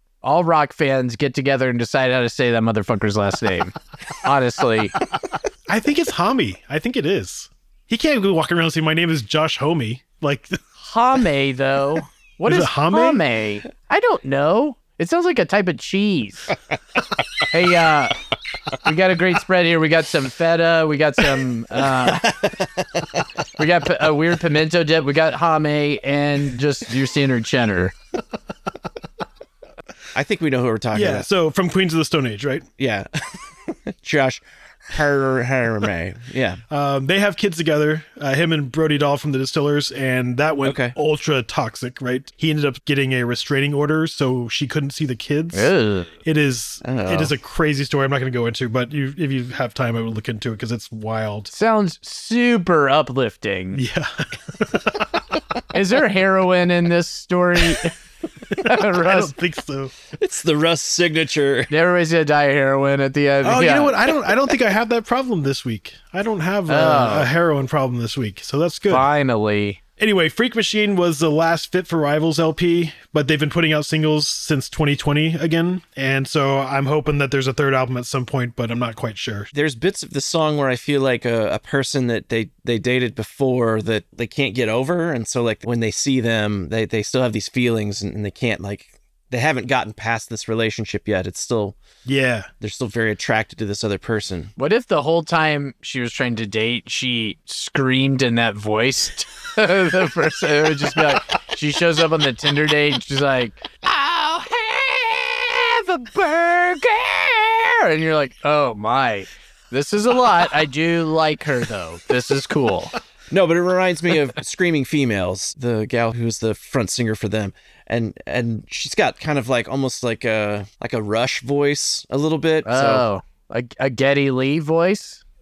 All rock fans get together and decide how to say that motherfucker's last name. Honestly, I think it's Homie. I think it is. He can't go walking around saying, My name is Josh Homie. Like, Hame though. What Is is, Hame? Hame? I don't know. It sounds like a type of cheese. hey, uh, we got a great spread here. We got some feta. We got some. Uh, we got p- a weird pimento dip. We got hame and just your standard cheddar. I think we know who we're talking yeah, about. so from Queens of the Stone Age, right? Yeah. Josh Her Herme. Yeah. Um, they have kids together, uh, him and Brody Dalle from the Distillers, and that went Okay. ultra toxic, right? He ended up getting a restraining order, so she couldn't see the kids. Ugh. It is Oh. it is a crazy story. I'm not going to go into, but you, if you have time, I would look into it because it's wild. Sounds super uplifting. Yeah, Is there heroin in this story? I don't think so. It's the Russ signature. everybody's gonna die of heroin at the end. Oh, Yeah. you know what? I don't. I don't think I have that problem this week. I don't have a, Oh. a heroin problem this week, so that's good. Finally. Anyway, Freak Machine was the last Fit for Rivals LP, but they've been putting out singles since 2020 again, and so I'm hoping that there's a third album at some point, but I'm not quite sure. There's bits of the song where I feel like a, a person that they, they dated before that they can't get over. And so, like, when they see them, they, they still have these feelings and, and they can't, like, they haven't gotten past this relationship yet. It's still, Yeah, they're still very attracted to this other person. What if the whole time she was trying to date, she screamed in that voice? to the person it would just be like, she shows up on the Tinder date and she's like, I'll have a burger. And you're like, oh my, this is a lot. I do like her though. This is cool. No, but it reminds me of Screaming Females, the gal who's the front singer for them. And and she's got kind of like almost like a like a rush voice a little bit. So Oh, a, a Geddy Lee voice?